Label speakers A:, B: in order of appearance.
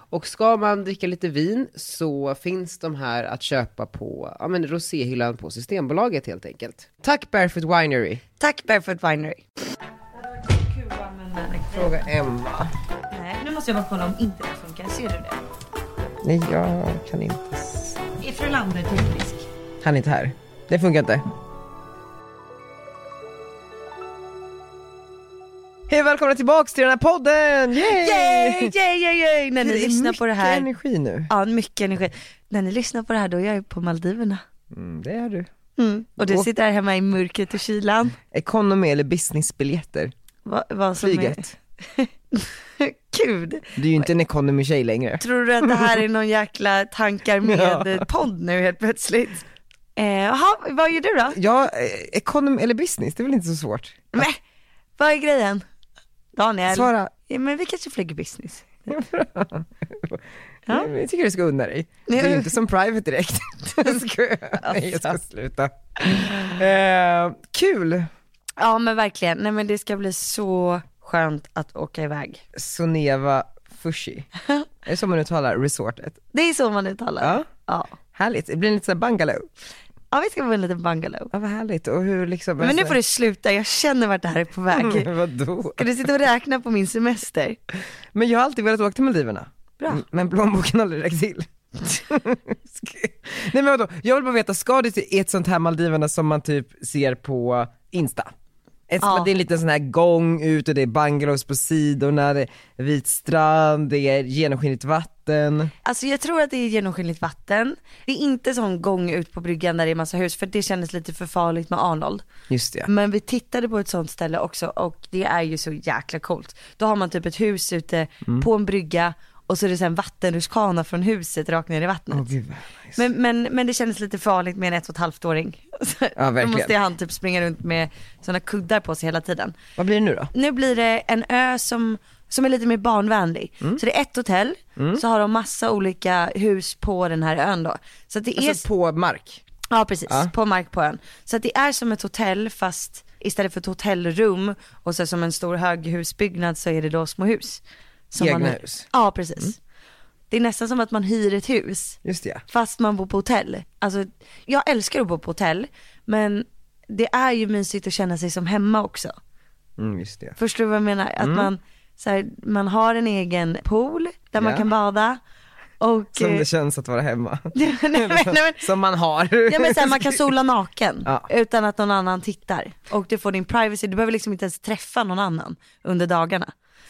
A: Och ska man dricka lite vin så finns de här att köpa på ja, men roséhyllan på Systembolaget helt enkelt. Tack Barefoot Winery!
B: Tack Barefoot Winery.
A: Fråga Emma.
B: Nej, nu måste jag bara kolla om inte det funkar. Ser du det?
A: Nej, jag kan inte. s-
B: Är Frölander teknisk?
A: Han är inte här. Det funkar inte. Hej och välkomna tillbaks till den här podden! Yay!
B: Yay, yay, yay, yay! När ni
A: är
B: lyssnar på det
A: mycket
B: här.
A: energi nu.
B: Ja, mycket energi. När ni lyssnar på det här då är jag ju på Maldiverna.
A: Mm, det är du.
B: Och du
A: Åh.
B: sitter här hemma i mörkret och kylan.
A: Economy eller businessbiljetter?
B: Va, vad som
A: Flyget.
B: Är... Gud.
A: Du är ju inte en economy-tjej längre.
B: Tror du att det här är någon jäkla tankar med
A: Ja.
B: eh, podd nu helt plötsligt? Eh, Jaha, vad gör du då?
A: Ja, eh, economy eller business, det är väl inte så svårt?
B: Men, vad är grejen? Daniel?
A: Svara.
B: Ja, men vi kanske flyger business. Ja.
A: Ja. Jag tycker du ska unna dig. Det är ju inte som private direkt. Jag
B: Alltså.
A: skojar. Nej, jag ska sluta. Eh, kul!
B: Ja men verkligen, nej men det ska bli så skönt att åka iväg.
A: Soneva Fushi. Är det så man uttalar resortet?
B: Det är så man uttalar
A: Ja.
B: Ja,
A: Härligt, det blir lite såhär bungalow.
B: ja vi ska på en liten bungalow.
A: Ja, vad härligt. Och hur liksom...
B: Men nu får du sluta, jag känner vart det här är på väg.
A: Mm. Vadå?
B: Ska du sitta och räkna på min semester?
A: Men jag har alltid velat åka till Maldiverna.
B: Bra.
A: M- Men plånboken har aldrig räckt till. Sk- Nej men vadå, jag vill bara veta, ska du till ett sånt här Maldiverna som man typ ser på Insta? Ett,
B: Ja.
A: Det är en liten sån här gång ut och det är bungalows på sidorna, det är vit strand, det är genomskinligt vatten.
B: Alltså jag tror att det är genomskinligt vatten. Det är inte sån gång ut på bryggan där det är massa hus för det kändes lite för farligt med Arnold.
A: Just det.
B: Men vi tittade på ett sånt ställe också och det är ju så jäkla coolt. Då har man typ ett hus ute
A: Mm.
B: på en brygga och så är det så här en vattenrutschkana från huset rakt ner i vattnet.
A: Åh, gud, vad nice.
B: Men, men, men det kändes lite farligt med en ett och ett halvt åring.
A: Ja,
B: Då
A: verkligen.
B: måste han typ springa runt med sådana kuddar på sig hela tiden.
A: Vad blir det nu då?
B: Nu blir det en ö som, som är lite mer barnvänlig.
A: Mm.
B: Så det är ett hotell, så har de massa olika hus på den här ön då. Så att det är,
A: Alltså på mark?
B: ja precis,
A: Ja.
B: på mark på ön. Så att det är som ett hotell fast istället för ett hotellrum och så som en stor höghusbyggnad så är det då små hus. Som
A: Egna
B: hyr.
A: hus. Mm.
B: Ja precis. Det är nästan som att man hyr ett hus
A: Just det ja.
B: fast man bor på hotell. Alltså, jag älskar att bo på hotell, men det är ju mysigt att känna sig som hemma också.
A: Mm, just det.
B: Förstår du vad jag menar? Att
A: Mm.
B: man, så här, man har en egen pool där man
A: Ja.
B: kan bada och...
A: Som
B: eh,
A: det känns att vara hemma.
B: nej, men, nej, men,
A: Som man har.
B: ja, men så här, man kan sola naken
A: Ja.
B: utan att någon annan tittar. Och du får din privacy, du behöver liksom inte ens träffa någon annan under dagarna.